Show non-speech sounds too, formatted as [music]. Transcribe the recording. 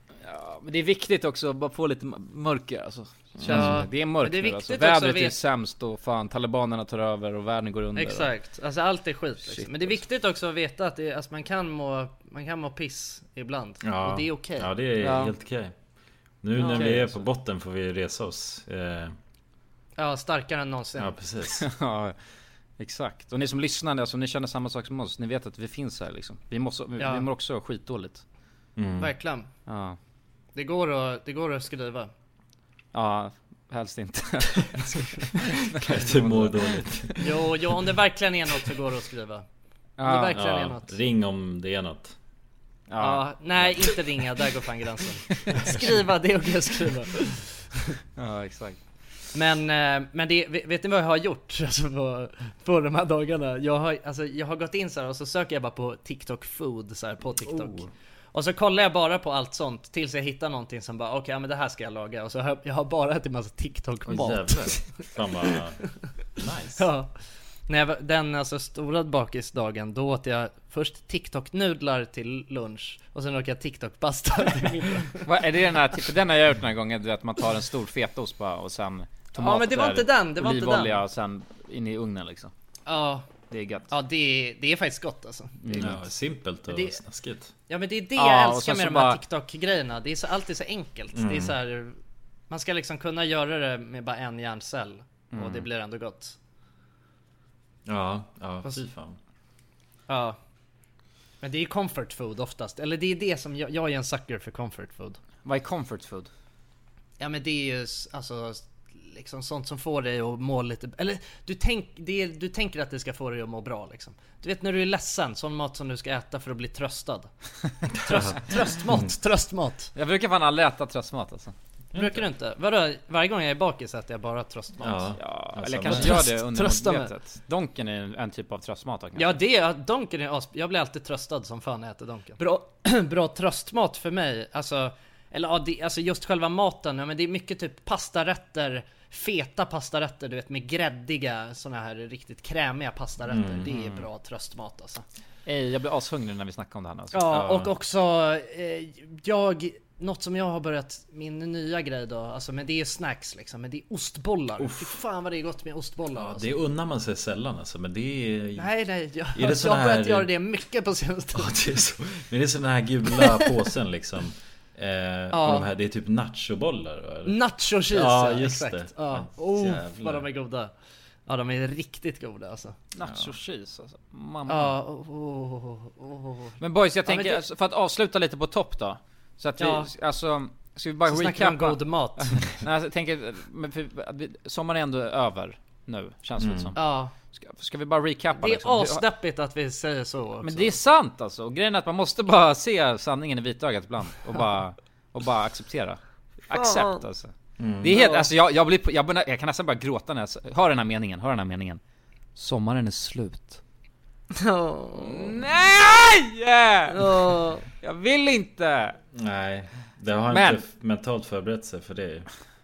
Ja, men det är viktigt också att bara få lite m- mörker alltså. Känns Ja. som det. det är mörkt Det är nu, alltså. viktigt också att Vädret är veta- sämst och fan talibanerna tar över och världen går under. Exakt, alltså allt är skit Shit, liksom. Men det är viktigt också att veta att det, alltså, man, kan må, man kan må piss ibland. Ja. Och det är okej. Ja, det är helt okej. Nu Ja. när vi Okej, är alltså. på botten får vi resa oss. Eh, Ja, starkare än någonsin. Ja, [laughs] precis. [laughs] ja, exakt. Och ni som lyssnar, alltså, ni känner samma sak som oss. Ni vet att vi finns här liksom. Vi, måste, Ja. vi mår också skitdåligt. Mm. Verkligen. Ja. Det går att, det går att skriva. Ja, Helst inte. [laughs] Katte mår dåligt. Jo, jo, om det verkligen är något så går det att skriva. Om det verkligen är något. Ring om det är något. Ja. nej, inte ringa. Där går fan gränsen. Skriva, det är okej att skriva. Ja, exakt. Men, eh, men det, vet vet ni vad jag har gjort alltså, på, på de här dagarna? Jag har, alltså, jag har gått in så här och så söker jag bara på TikTok food så här, på TikTok. Oh. Och så kollar jag bara på allt sånt tills jag hittar någonting som bara okej, ja, men det här ska jag laga. Och så har jag- jag har bara ätit massa Åh, TikTok-mat. jävlar. Fan, vad nice. [laughs] Ja. När jag var, den alltså stora bakisdagen, då åt jag först TikTok-nudlar till lunch och sen åt [laughs] jag TikTok-pasta till middag. Vad är det den här, för den har jag gjort den här gången, du vet man tar en stor fetaost bara och sen tomater, men det var inte den, det var inte den. olivolja och sen in i ugnen liksom. Ja. Det är gött. Ja det, är- det är faktiskt gott alltså. [laughs] Det är Ja, gott. simpelt och Men det- snaskigt. Ja men det är det Ja, jag och älskar sen med så de här bara- TikTok-grejerna. Det är så, alltid så enkelt. Det är Mm. så här, man ska liksom kunna göra det med bara en hjärncell. Och Mm. det blir ändå gott. Ja, ja Fast- fy fan. Ja. Men det är ju comfort food oftast. Eller det är det som, jag, jag är en sucker för comfort food. Vad är comfort food? Ja men det är ju s- alltså liksom sånt som får dig att må lite... Eller du, tänk, det är, du tänker att det ska få dig att må bra liksom. Du vet när du är ledsen, sån mat som du ska äta för att bli tröstad. Tröst, tröstmat, tröstmat. Jag brukar fan aldrig äta tröstmat alltså. Brukar du inte? Vadå? Varje gång jag är bakis äter jag bara tröstmat. Ja, eller jag kanske gör det undermedvetet. Donken är en typ av tröstmat då, kanske. Ja det, är- donken är as... Jag blir alltid tröstad som fan när jag äter donken. Bra, [clears throat] bra tröstmat för mig, alltså... Eller ja, det, alltså just själva maten, ja, men det är mycket typ pastarätter, feta pastarätter du vet med gräddiga såna här riktigt krämiga pastarätter. Mm. Det är bra tröstmat alltså. Ey, jag blir ashungrig när vi snackar om det här nu alltså. Ja, och också eh, jag... Något som jag har börjat, min nya grej då, alltså men det är snacks liksom, men det är ostbollar. Fy fan vad det är gott med ostbollar Ja, alltså. det unnar man sig sällan alltså, men det är... Nej nej, jag, det jag har såna börjat här- göra det mycket på senaste Ja, det är så. [laughs] Men det är så den här gula påsen liksom. Eh, och de här, det är typ nachobollar eller? Nacho cheese ja, ja, just exakt. det. Ja. Oh, Jävlar. vad de är goda. Ja de är riktigt goda alltså. Nacho cheese alltså. Mamma. Ja, oh, oh, oh, oh. Men boys, jag Ja, men tänker, det- alltså, för att avsluta lite på topp då. Så att vi, Ja. alltså, ska vi bara Så snackar recapa? vi om god mat. Nej, alltså, jag tänker, men för, att vi- sommaren är ändå över nu, känns det Mm. som. [laughs] Ja. Ska, ska vi bara recapa Det är liksom? asdeppigt att vi säger så också. Men det är sant alltså, och grejen är att man måste bara se sanningen i vitögat ibland och bara, och bara acceptera. Accept alltså. Mm. Det är helt, Ja. alltså jag, jag blir, på- jag, börjar- jag kan nästan bara gråta när jag s- hör den här meningen, hör den här meningen. Sommaren är slut. Nej! Jag vill inte! Nej, det har Men- inte f- mentalt förberett sig för det ju.